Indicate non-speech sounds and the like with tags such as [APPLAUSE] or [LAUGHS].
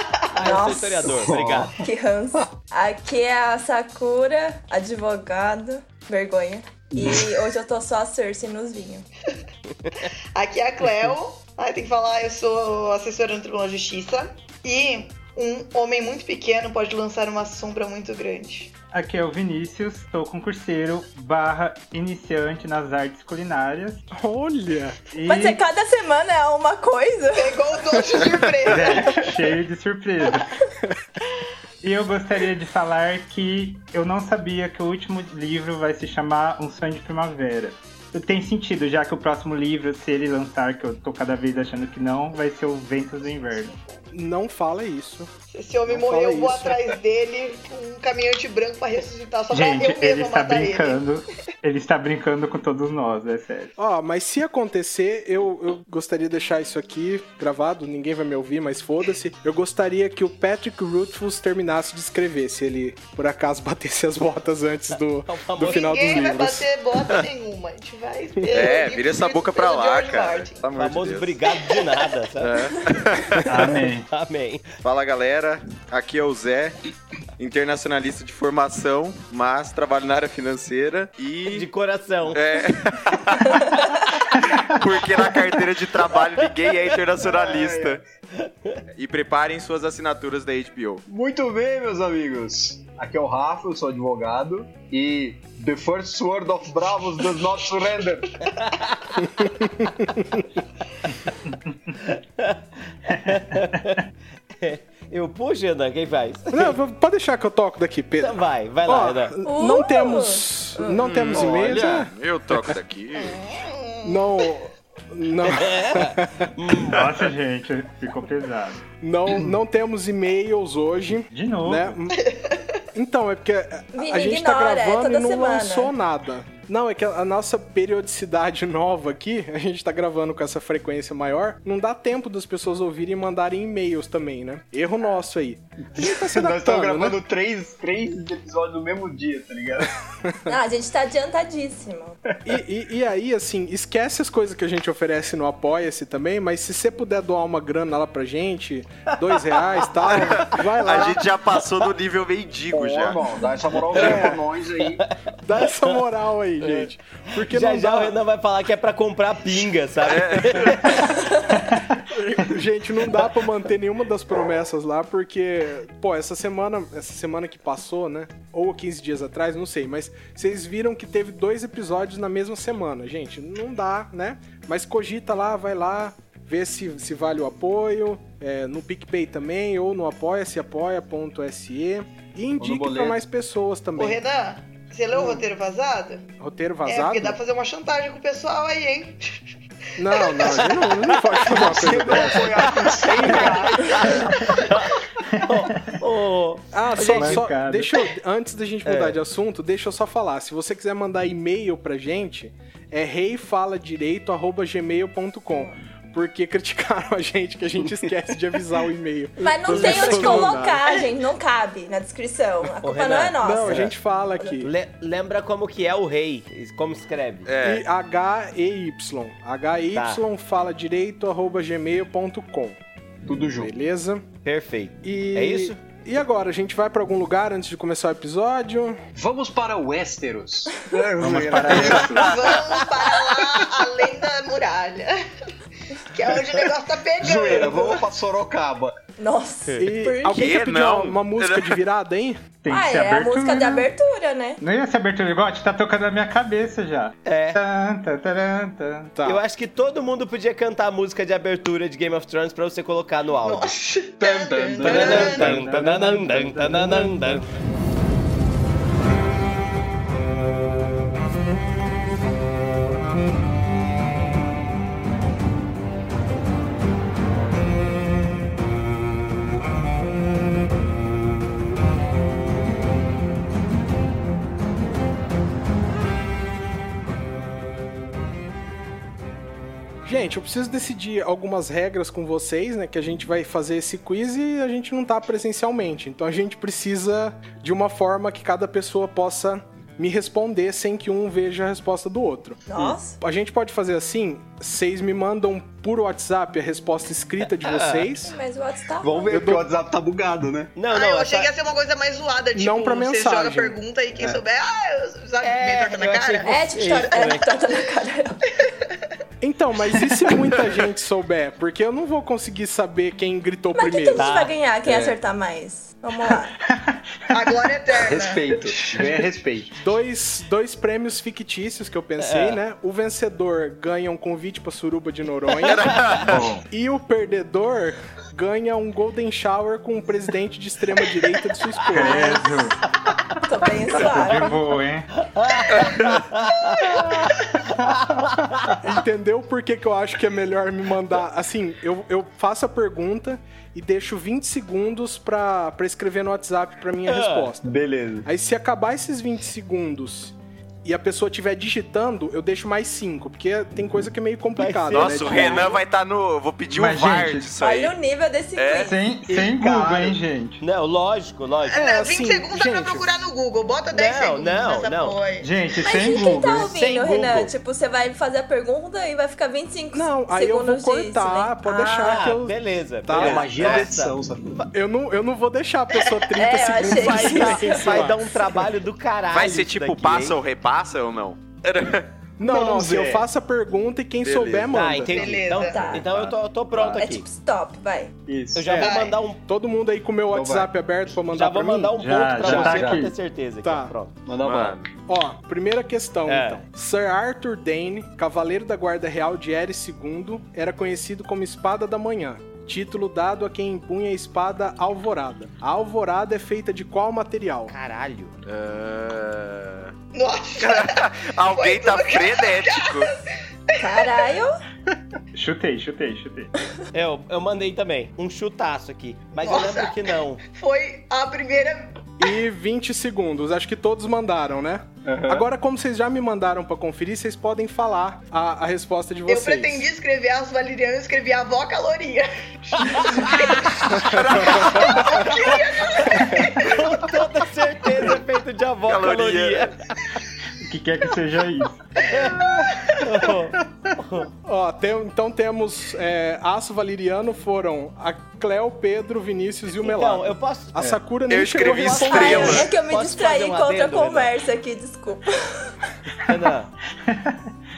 Ah, eu sou historiador, obrigado. Que ranço. Aqui é a Sakura, advogado, vergonha. E hoje eu tô só a Cersei nos vinhos. Aqui é a Cleo. Ah, tem que falar, eu sou assessora no Tribunal de Justiça. E um homem muito pequeno pode lançar uma sombra muito grande. Aqui é o Vinícius, sou concurseiro barra iniciante nas artes culinárias. Olha! E Mas é cada semana é uma coisa. [LAUGHS] Pegou o doce de surpresa. [LAUGHS] é, cheio de surpresa. [LAUGHS] E eu gostaria de falar que eu não sabia que o último livro vai se chamar Um Sonho de Primavera. Tem sentido, já que o próximo livro, se ele lançar, que eu tô cada vez achando que não, vai ser o Ventos do Inverno. Não fala isso. Se esse homem Não fala morrer, eu vou isso. atrás dele com um caminhante branco pra ressuscitar. Só Gente, pra eu ele mesmo está matar ele. brincando. Ele está brincando com todos nós, é sério. Ó, mas se acontecer, eu, eu gostaria de deixar isso aqui gravado, ninguém vai me ouvir, mas foda-se. Eu gostaria que o Patrick Rothfuss terminasse de escrever, se ele por acaso [LAUGHS] batesse as botas antes do, É o famoso do final dos Ninguém vai livros. bater bota nenhuma. A gente vai esperar. É, vira essa boca pra lá, cara. Pelo amor de Famoso Deus. obrigado de nada, [LAUGHS] sabe? Amém. É. Amém. Fala galera, aqui é o Zé, internacionalista de formação, mas trabalho na área financeira e. De coração. É. [LAUGHS] Porque na carteira de trabalho ninguém é internacionalista. E preparem suas assinaturas da HBO. Muito bem, meus amigos. Aqui é o Rafa, eu sou advogado. E The First Sword of Bravos does not [LAUGHS] surrender. [LAUGHS] É, Eu puxo, Renan, quem faz? [LAUGHS] Não, v- pode deixar que eu toco daqui, Pedro. Então vai, vai lá, Ó, Renan. Hum. não Uh! temos. Não temos e-mails. Olha, né? eu toco daqui. Não. [LAUGHS] Não. Nossa, gente, ficou pesado. Não, não temos e-mails hoje. De novo. [LAUGHS] Né? Então, é porque a, Vini, a gente tá ignora, é gravando toda e não semana. lançou nada. Não, é que a, a nossa periodicidade [LAUGHS] nova aqui, a gente tá gravando com essa frequência maior, não dá tempo das pessoas ouvirem e mandarem e-mails também, né? Erro nosso aí. A gente tá se Nós estamos adaptando, né? gravando três, três episódios no mesmo dia, tá ligado? Ah, a gente tá adiantadíssimo. E, e- e aí, assim, esquece as coisas que a gente oferece no Apoia-se também, mas se você puder doar uma grana lá pra gente, dois reais [LAUGHS] e tal, vai lá. A gente já passou do nível mendigo Tá Bom, já. irmão, dá essa moralzinha pra nós aí. Dá essa moral aí, gente. Porque É. já não já dá... É. o Renan vai falar que é pra comprar pinga, sabe? [LAUGHS] Gente, não dá pra manter nenhuma das promessas lá, porque, pô, essa semana, essa semana que passou, né? Ou 15 dias atrás, não sei, mas vocês viram que teve dois episódios na mesma semana, gente. Não dá, né? Mas cogita lá, vai lá, vê se, se vale o apoio, é, no PicPay também, ou no apoia-se, apoia.se. E indique pra boleto. mais pessoas Ô, também. Renan, você leu o roteiro vazado? Roteiro É, vazado? porque dá pra fazer uma chantagem com o pessoal aí, hein? Não, não, a gente não, não pode [LAUGHS] falar uma coisa dessa. Apoiar com 100 reais. Ô, Ah, só, Gente, só Mercado. deixa eu, antes da gente mudar de assunto, deixa eu só falar. Se você quiser mandar e-mail pra gente, é reifaladireito@gmail.com. Porque criticaram a gente que a gente esquece de avisar o e-mail. [LAUGHS] Mas não As tem onde pessoas é. não dá. colocar, gente. Não cabe na descrição. A culpa Renan, não é nossa. Não, a gente fala aqui. le- lembra como que é o rei, como escreve. É. E H E Y. H E Tá. Y fala direito arroba gmail.com. Tudo junto. Beleza? Perfeito. E É isso? E agora, a gente vai pra algum lugar antes de começar o episódio? Vamos para Westeros. Vamos Vamos para lá, além da muralha. Que é onde o negócio tá pegando. Zoeira, vamos pra Sorocaba. Nossa. E por alguém quê? quer pedir Não. uma, uma música de virada, hein? Tem que Ah, ser é a abertura. música de abertura, né? Não ia essa abertura de gote? Tá tocando na minha cabeça já. É. Tan, tan, taran, tan. Tá. Eu acho que todo mundo podia cantar a música de abertura de Game of Thrones pra você colocar no áudio. Nossa. Tan, tan, tan, tan. Gente, eu preciso decidir algumas regras com vocês, né? Que a gente vai fazer esse quiz e a gente não tá presencialmente. Então a gente precisa de uma forma que cada pessoa possa me responder sem que um veja a resposta do outro. Nossa. A gente pode fazer assim: vocês me mandam por WhatsApp a resposta escrita de vocês. Mas o WhatsApp tá Vamos ver, porque o WhatsApp tá bugado, né? Não, ah, não, eu essa- achei que ia ser uma coisa mais zoada, tipo, Não pra você mensagem. joga pergunta e quem souber, ah, eu, sabe, meio torta na eu cara. achei bom. É, tipo, torta [LAUGHS] é, torta na cara. Então, mas e se muita gente souber? Porque eu não vou conseguir saber quem gritou Mas então- o que, que a primeiro. gente vai ganhar? Quem acertar mais? Vamos lá. A glória é eterna. Respeito. Ganha respeito. Dois, dois prêmios fictícios que eu pensei, É. né? O vencedor ganha um convite pra Suruba de [LAUGHS] Noronha. Bom, e o perdedor ganha um Golden Shower com o presidente de extrema-direita de sua escolha. [LAUGHS] Credo. Tô [LAUGHS] bem Tá De suave. [LAUGHS] boa, hein? É. Entendeu por que, que eu acho que é melhor me mandar? Assim, eu, eu faço a pergunta e deixo 20 segundos pra, pra escrever no WhatsApp pra minha resposta. beleza. Aí se acabar esses 20 segundos e a pessoa estiver digitando, eu deixo mais 5, porque tem coisa que é meio complicada. ser, né? Nossa, o Tipo, Renan vai estar no. Vou pedir um Mas, VAR gente, disso aí. É. Olha o nível desse quiz. Sem, sem Cara. Google, hein, gente? Não, lógico, lógico. É, 20 assim, segundos dá pra gente. procurar no Google, bota 10 Não, segundos não, nessa não. porra aí. Gente, Mas sem e quem tá Google. ouvindo, Sem Google. Renan? Tipo, você vai fazer a pergunta e vai ficar 25 Não, segundos né? aí eu vou de cortar, silêncio. pode deixar Ah, que eu... beleza. Tá, É beleza. a magia da Nossa, edição, sabe? Eu não, eu não vou deixar a pessoa 30 [LAUGHS] É, eu achei segundos que Vai, sem dar, sem vai falar. dar um trabalho do caralho. Vai ser isso tipo daqui, passa hein? ou repassa ou não? Não, não, Não, se eu Zé. faço a pergunta e quem Beleza. souber, manda. Tá, entendi. Beleza. Então, Tá. então eu tô, eu tô pronto É aqui. tipo stop, vai. Isso. Eu já é. vou Vai. mandar um, Todo mundo aí com o meu Então WhatsApp aberto pra mandar já vou pra mim? mandar um ponto Já, pra já você tá pra aqui. ter certeza. Aqui, Tá. ó, pronto. Manda Mano. bala. Ó, primeira questão, É. então. Sir Arthur Dane, cavaleiro da Guarda Real de Eris II, era conhecido como Espada da Manhã. Título dado a quem empunha a espada alvorada. A alvorada é feita de qual material? Caralho. Ah, Nossa, Alguém tá Foi tudo, frenético. Caralho! [LAUGHS] Chutei, chutei, chutei. Eu, eu mandei também um chutaço aqui. Mas eu Nossa. lembro que não. [LAUGHS] foi a primeira. E 20 segundos. Acho que todos mandaram, né? Aham. Agora, como vocês já me mandaram pra conferir, vocês podem falar a, a resposta de vocês. Eu pretendi escrever as valerianas, eu escrevi a avó caloria. Com toda certeza é feito de avó Caloria. [LAUGHS] caloria. O que quer que [LAUGHS] seja isso. Então, Ó, tem- então temos é, Aço Valeriano foram a Cleo, Pedro, Vinícius e o Melado. Então, eu posso. A Sakura nem Eu chegou a escrevi responder. Ai, Estrela. é que eu me Posso distraí fazer um com outra adendo, Renan? conversa aqui, desculpa. Renan,